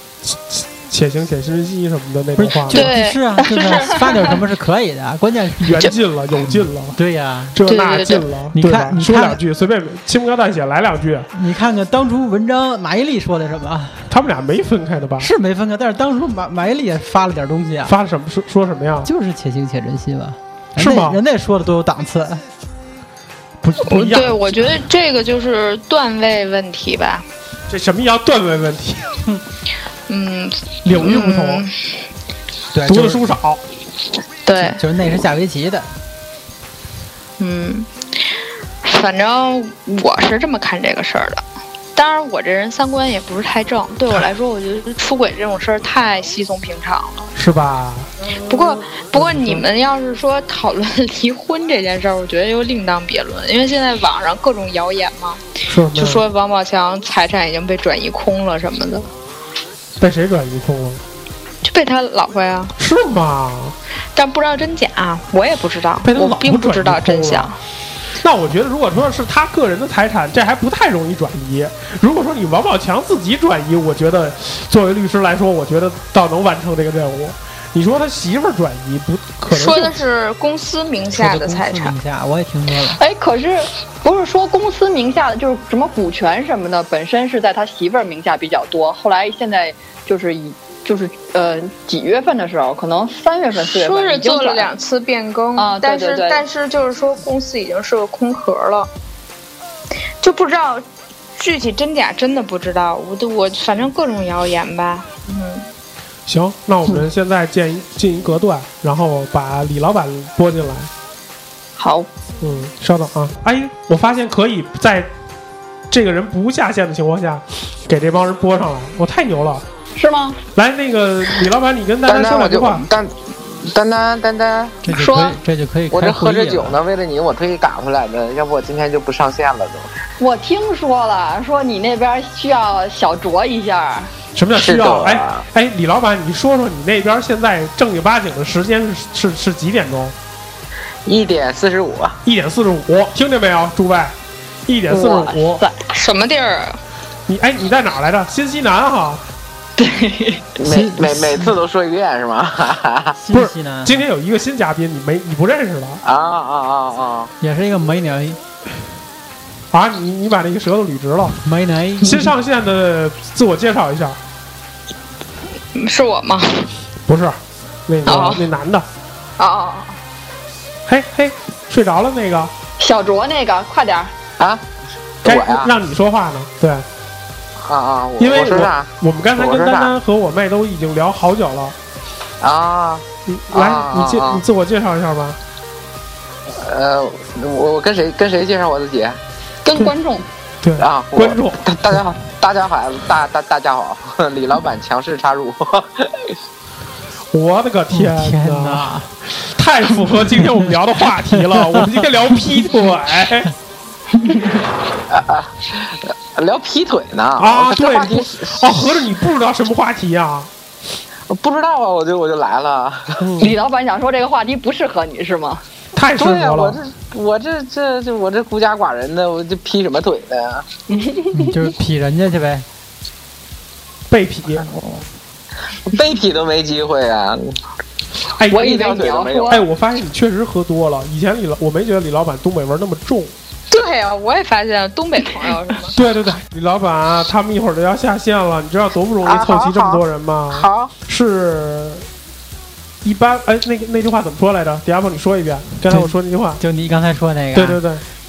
且行且信息什么的那不种是话吗？就对是啊，就是发点什么是可以的， 关键缘尽了，有尽了，对呀、这对那对对尽了，你对看吧你说看两句，随便轻描淡写来两句，你看看当初文章马伊琍说的什么，他们俩没分开的吧？是没分开，但是当初马马伊琍也发了点东西啊，发什么说说什么呀？就是且行且珍惜吧，是吗人家人家说的多有档次，不是不一样对，，我觉得这个就是段位问题吧。这什么叫段位问题？ 嗯，领域不同，对，读就的是书少，对，就是那是下围棋的，嗯，反正我是这么看这个事儿的。当然，我这人三观也不是太正，对我来说，我觉得出轨这种事儿太稀松平常了。是吧？不过，不过你们要是说讨论离婚这件事儿，我觉得又另当别论，因为现在网上各种谣言嘛，是就说王宝强财产已经被转移空了什么的，被谁转移空了？就被他老婆呀，是吗？但不知道真假，我也不知道被，他我老婆并不知道真转移空相了。那我觉得，如果说是他个人的财产，这还不太容易转移。如果说你王宝强自己转移，我觉得作为律师来说，我觉得倒能完成这个任务。你说他媳妇儿转移不可能说就的是公司名说下的的公财司产，名下，我也听说了。哎，可是不是说公司名下的就是什么股权什么的，本身是在他媳妇儿名下比较多，后来现在就是以就是呃几月份的时候，可能三月份、四月份说是已经做了转两次变更，啊对但对是对但是就是说公司已经是个空壳了，就不知道具体真假，真的不知道。我都我反正各种谣言吧，行，那我们现在建一进一隔断，然后把李老板拨进来。好，嗯，稍等啊。哎，我发现可以在这个人不下线的情况下，给这帮人拨上来，我太牛了。是吗？来，那个李老板，你跟大丹家说丹，我两句就话。丹丹丹丹丹，这就说可以，这就可以我开这会喝议着酒了。呢，为了你我特意赶回来的，要不我今天就不上线了都。我听说了，说你那边需要小酌一下，什么叫需是要？的哎哎，李老板，你说说你那边现在正经八经的时间是是是几点钟？一点四十五，啊一点四十五，听见没有，诸位？一点四十五，什么地儿啊？你哎，你在哪儿来着？新西兰哈，每每每次都说一遍是吗？ 啊不新是西兰，今天有一个新嘉宾，你没你不认识的啊啊啊！也是一个美女，啊？你你把那个舌头捋直 了。美女。新上线的自我介绍一下，是我吗？不是那个、哦那男的，哦，嘿嘿，睡着了那个，小酌那个快点儿，啊，我该呀让你说话呢。对，啊啊！我因为啊我说啥我我们刚才我跟说丹啥丹和我妹都已经聊好久了，啊？你来，啊你介啊啊你自我介绍一下吧。呃，我我跟谁跟谁介绍我自己啊？跟观 众对，我观众大大家好，大家好，大大大家好， 李老板强势插入。 我的个天我天哪，哪！太符合今天我们聊的话题了。我们今天聊劈腿 啊聊劈腿呢？啊，这对，话不题哦，合着你不知道什么话题啊？ 不知道啊，我就我就来了。嗯李老板想说这个话题不适合你是吗？太适对啊，合我了。这我这这这我这孤家寡人的，我这劈什么腿呢？你就是劈人家去呗，被劈，哎被劈都没机会啊！哎，我一以条为你腿都要没有说哎，我发现你确实喝多了。以前李老，我没觉得李老板东北味儿那么重。对呀、我也发现东北朋友是吗？对对对，李老板他们一会儿就要下线了，你知道多不容易啊凑齐好这么多人吗？好，是，一般哎，那个那句话怎么说来着？迪亚波，你说一遍，刚才我说那句话。就你刚才说那个。对啊对对，